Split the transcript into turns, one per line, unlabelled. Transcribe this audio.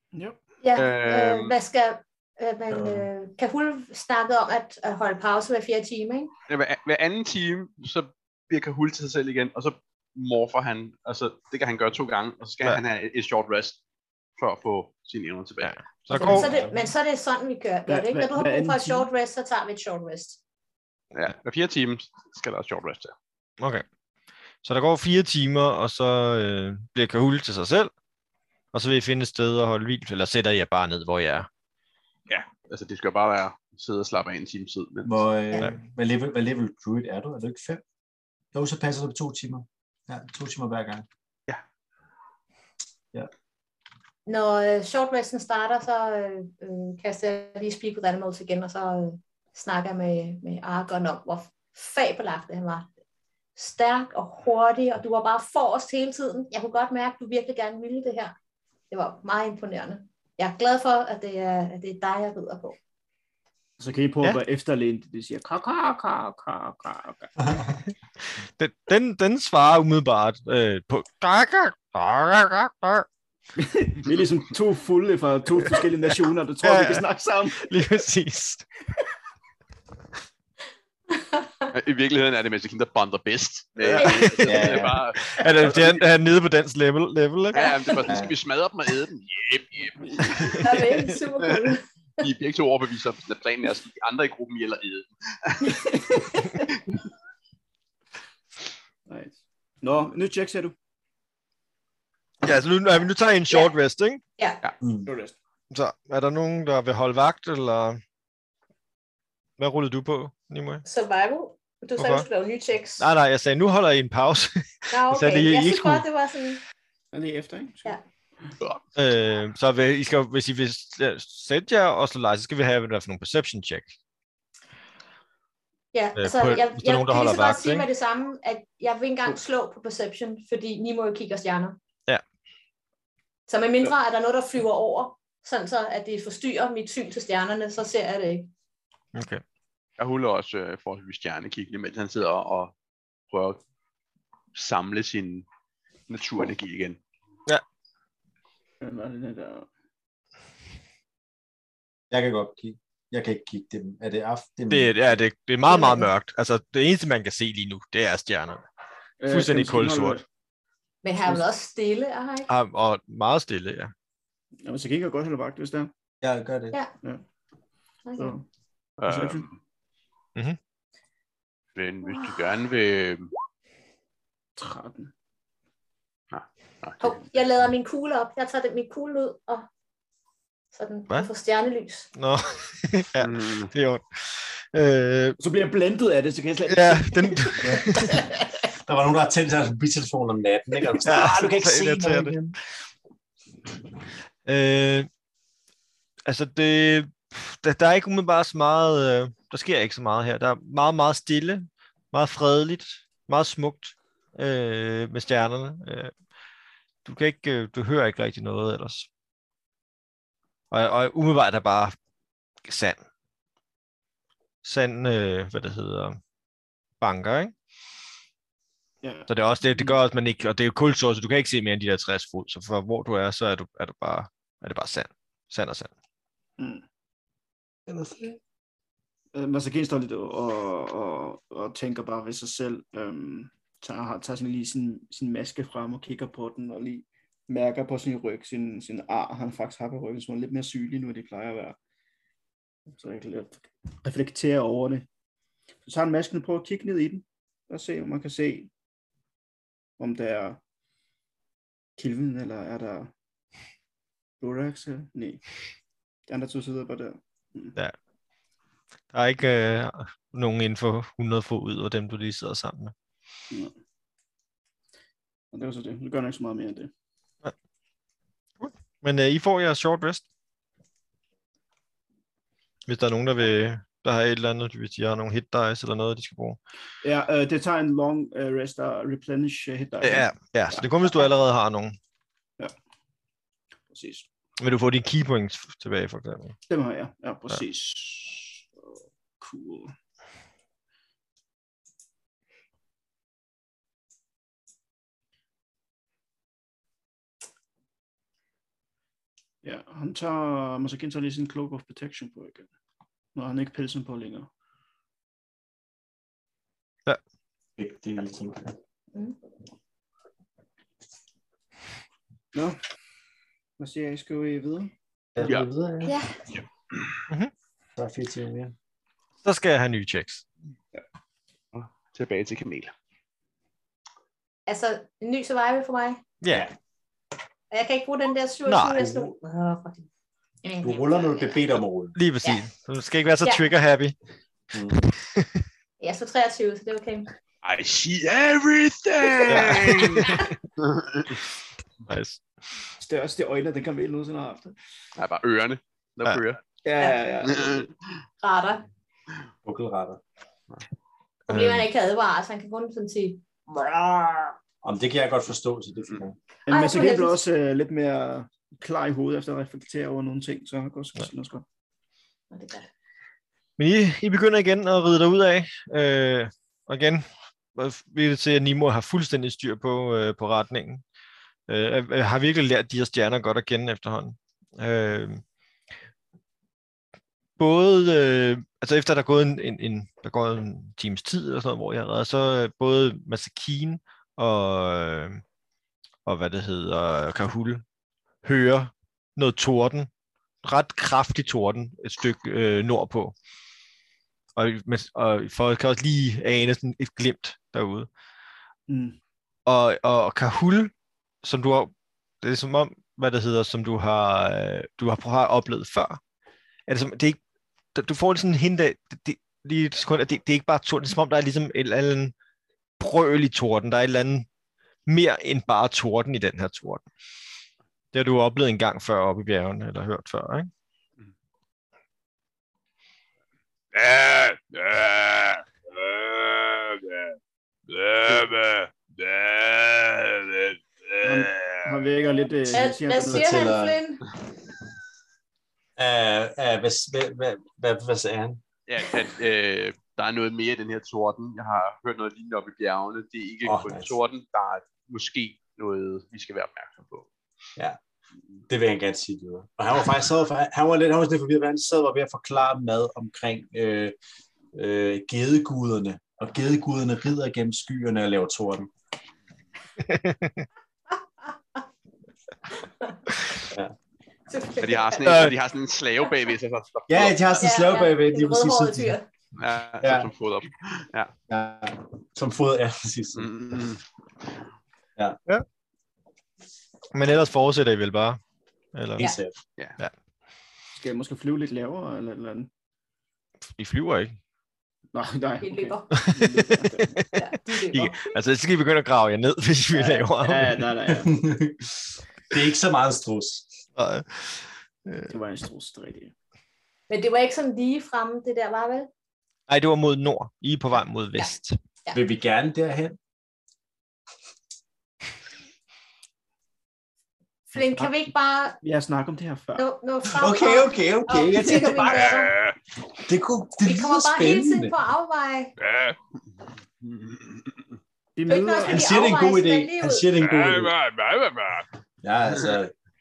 Ja.
Ja,
Øhm.
øh, hvad skal... Øh, man,
Øhm.
øh, kan hun snakke om at, at holde pause hver fjerde time, ikke?
Ja, hver, hver anden time, så bliver Kahul til sig selv igen, og så morfer han, altså det kan han gøre to gange, og så skal
Ja.
ja. han have et short rest, for at få sine evner tilbage. Ja.
Så
Så,
går,
så er det, men så er det sådan, vi gør, gør det, ikke? Når du har
Hver- hver
brug for et
anden time.
short rest, så tager vi et short rest.
ja. Hver fire timer skal der et short rest til.
okay. så der går fire timer, og så øh, bliver Kahul til sig selv. Og så vil I finde et sted at holde hvil, eller sætter jeg bare ned, hvor jeg er.
Altså det skal jo bare være at sidde og slappe af en time tid. Men...
Hvor, øh,
Ja.
hvad, level, hvad level druid er du? Er du ikke fem? Jo, så passer det på to timer. Ja, to timer hver gang.
Når øh, short resten starter, så øh, øh, kaster jeg lige speak with animals igen, og så øh, snakker jeg med, med Argon om, hvor fabelagtig han var. Stærk og hurtig, og du var bare forrest hele tiden. Jeg kunne godt mærke, at du virkelig gerne ville det her. Det var meget imponerende. Jeg er glad for, at det er, at det er dig, jeg rider på.
Så kan I prøve
Ja.
ja. at være efterlænt, det siger kaka, kaka, kaka, kaka.
Den, den, den svarer umiddelbart øh, på...
Vi er ligesom to fulde fra to forskellige nationer, der tror,
Ja,
vi
ja.
kan snakke sammen.
Lige præcis.
I virkeligheden er det Magic Kingdom, der bonder bedst. Ja,
Ja.
ja,
Ja,
Det er
ja.
bare,
Er det, det er, er nede på dansk level, level ikke?
ja, men det er bare sådan, skal vi smadre dem og æde dem? Yep, yep.
Det er virkelig super cool.
Vi er begge to overbevist om, at planen er at slå de andre i gruppen ihjel og æde dem.
Nice. Nå, nyt check, sagde du.
Ja, så nu, nej, men nu tager I en short rest, ikke?
Mm.
Så er der nogen, der vil holde vagt, eller... Hvad rullede du på, Nimue?
Survival. Du sagde,
Hvorfor?
du skulle lave nye checks.
Nej, nej, jeg sagde, nu holder I en pause.
Nå,
jeg sagde,
okay.
det er
Jeg
I
synes
ikke
godt, det var sådan...
Er det efter, ikke?
Ja.
øh, så vil, I skal, hvis I vil s- sætte jer og slå lege, så skal vi have hvad der er for nogle perception check.
Ja,
Øh,
altså,
på-
jeg,
hvis der
jeg
er nogen, der
kan lige
holder
så godt
vagt,
sige
ikke?
med det samme, at jeg vil ikke engang slå på perception, fordi Nimo jo kigger stjerner.
Ja.
Så med mindre, at der er noget, der flyver over, sådan så, at det forstyrrer mit syn til stjernerne, så ser jeg det ikke.
Okay.
Jeg huller også øh, forholdsvis stjernekiggende, mens han sidder og prøver at samle sin naturenergi igen.
Hvad var det der?
Jeg kan godt kigge. Jeg kan ikke kigge dem. Er det aften?
Det, er- ja, det, det er meget, meget mørkt. Altså, det eneste, man kan se lige nu, det er stjernerne.
Øh,
Fuldstændig
kan man så
kulsort.
holde-
Men han er vel også stille, er han
Ah.
ikke?
Og, Ah, og meget stille, ja.
Jamen, så kan I godt holde vagt, hvis det er.
Jeg gør det.
Ja.
Så,
Øh,
Okay.
perception.
men hvis du gerne vil...
13.
Nå,
Hov, jeg lader min kugle op. Jeg tager den, min kugle ud, og så den
Hvad?
får stjernelys.
Nå, ja,
Mm,
det er ondt. Øh,
Så bliver jeg blendet af det, så kan jeg slet
ja, den,
Der var nogen, der har tændt sig en biltelefon om natten. Ikke? Og du,
Ja,
ja, ah, du kan ikke
så
se
irriterer
noget.
det.
igen."
Øh, altså, det, der, der er ikke umiddelbart så meget, øh, der sker ikke så meget her. Der er meget, meget stille, meget fredeligt, meget smukt øh, med stjernerne. Øh, du kan ikke, øh, du hører ikke rigtig noget ellers. Og, og umiddelbart er der bare sand. Sand, øh, hvad det hedder, banker, ikke?
Ja.
Så det, er også, det, det gør også, at man ikke, og det er jo kulsår, så du kan ikke se mere end de der 60 fod, så fra hvor du er, så er, du, er, du bare, er det bare sand. Sand og sand.
Mm. Øh, Masakin står lidt og, og, og, og tænker bare ved sig selv, øhm, tager, har- tager sådan lige sin, sin maske frem og kigger på den, og lige mærker på sin ryg, sin, sin ar, han faktisk har på ryggen, så hun er lidt mere sygelig nu, end det plejer at være. Så jeg kan lidt reflektere over det. Så tager han masken og prøver at kigge ned i den, og se, om man kan se, om der er Kilvin, eller er der Lorax, eller nej. De andre to sidder bare der. Mm.
Der er ikke øh, nogen inden for 100 fod ud af dem, du lige sidder sammen med.
Og det var så det. Nu gør han ikke så meget mere end det.
Men øh, I får jeres short rest. Hvis der er nogen, der vil der har et eller andet, hvis de har nogle hit dice eller noget, de skal bruge.
Ja, øh, det tager en long øh, rest at replenish øh, hit dice.
Ja, ja, så det er kun, hvis du allerede har nogen.
Præcis.
Vil du få dine key points f- tilbage, for eksempel?
Dem har jeg. Ja, præcis. Cool. Ja, han tager, Masakin tager lige sin Cloak of Protection på igen. Når han ikke pelsen på længere.
Ikke det, jeg tænker.
Nå, hvad siger jeg? Skal vi videre?
Ja.
Ja.
Videre, ja.
Ja.
Mhm.
Der er fire timer mere.
Så skal jeg have nye checks.
Tilbage til Kamel.
Altså, en ny survival for mig.
Ja,
Og jeg kan ikke bruge den der 27,
Nej.
jeg slog. Åh, for det.
Du ruller, når du bliver bedt om at rulle.
lige præcis. Ja. Du skal ikke være så
Ja.
trigger happy.
Mm.
Jeg slog 23, så det er okay.
I see everything!
Nice.
Største øjne, den kan vel nogensinde har haft.
Der er bare ørerne, der
Ja.
kører.
Ja, ja, ja.
Radar.
Bukkelretter.
Problemet er,
Øhm.
at han ikke kan advare, så han kan kun sådan sige... "Brrr."
Om det kan jeg godt forstå, så det
Mm.
fik jeg.
Men
Ej,
Mads
hvor
Again blev
heldigt.
også øh, lidt mere klar i hovedet efter at reflektere over nogle ting, så han går også ja. også godt.
Nå, det er godt.
Men I, I begynder igen at ride derud af. Øh, og igen vil det til, at Nimo har fuldstændig styr på, øh, på retningen. Øh, øh, har virkelig lært de her stjerner godt at kende efterhånden. Øh, både, øh, altså efter der er gået en, en, en, der går en times tid, eller sådan noget, hvor jeg har reddet, så øh, både Masakine og, øh, og hvad det hedder, Kahul, hører noget torden, ret kraftig torden, et stykke øh, nordpå. Og, men, og folk kan også lige ane sådan et glimt derude.
Mm.
Og, og Kahul, som du har, det er som om, hvad det hedder, som du har, øh, du har, har oplevet før. Er det som, det er ikke, du- du får sådan en hint af, det, det, lige et sekund, at det, det er ikke bare torden, det er som om, der er ligesom en eller anden brøl i torden, der er et eller andet mere end bare torden i den her torden. Det har du oplevet en gang før oppe i bjergene, eller hørt før, ikke?
Ja, ja, ja, ja, ja, ja, ja, ja, ja.
Han virker lidt... Øh,
Hvad,
siger
hvad
han
siger han,
fortæller-
Flynn?
Uh, uh, hvad, hvad, hvad, hvad, hvad sagde han?
Ja, at øh, der er noget mere i den her torden. Jeg har hørt noget lignende oppe i bjergene. Det er ikke
Åh,
oh, kun
nice.
torden, der er måske noget, vi skal være opmærksom på.
Det vil han gerne sige videre. Og han var faktisk sad, for, han var lidt, han var sådan lidt forvirret, for han sad og var ved at forklare mad omkring øh, øh, gedeguderne. Og gedeguderne rider gennem skyerne og laver torden.
Ja, de har sådan
Øh.
en, øh. de har sådan en slave bagved sig, så- så
Ja, de har sådan en slave bagved, lige
en
præcis.
rødhåret
sådan-
tyr.
ja,
Ja.
ja. som fod op.
Ja, som fod, ja, præcis.
Mm, mm, mm.
Men ellers fortsætter I vel bare? Eller
Ja.
ja.
Skal jeg måske flyve lidt lavere, eller et eller andet?
I flyver ikke?
Nej, nej.
Vi løber.
Okay.
Ja, vi løber.
I- altså, så skal I begynde at grave jer ned, hvis I vil lave
Ja, ja, nej, nej. Ja.
det er ikke så meget strus.
Det var en stor strid.
Men det var ikke sådan lige fremme, det der var vel?
Nej, det var mod nord. I er på vej mod vest.
Vil vi gerne derhen?
Flynn, kan vi ikke bare
Vi har snakket om det her før.
nå, nå frem?
Okay,
og-
okay, okay.
og
Jeg tænker
vi
bare,
lander?
Øh,
det, kunne, det
Vi kommer
lyder
bare hele tiden
spændende.
på afveje.
øh,
Vi
Det er ikke
møder,
noget,
Han siger, det er en god idé. Han siger, det er en god idé.
øh, øh, øh.
Ja, altså,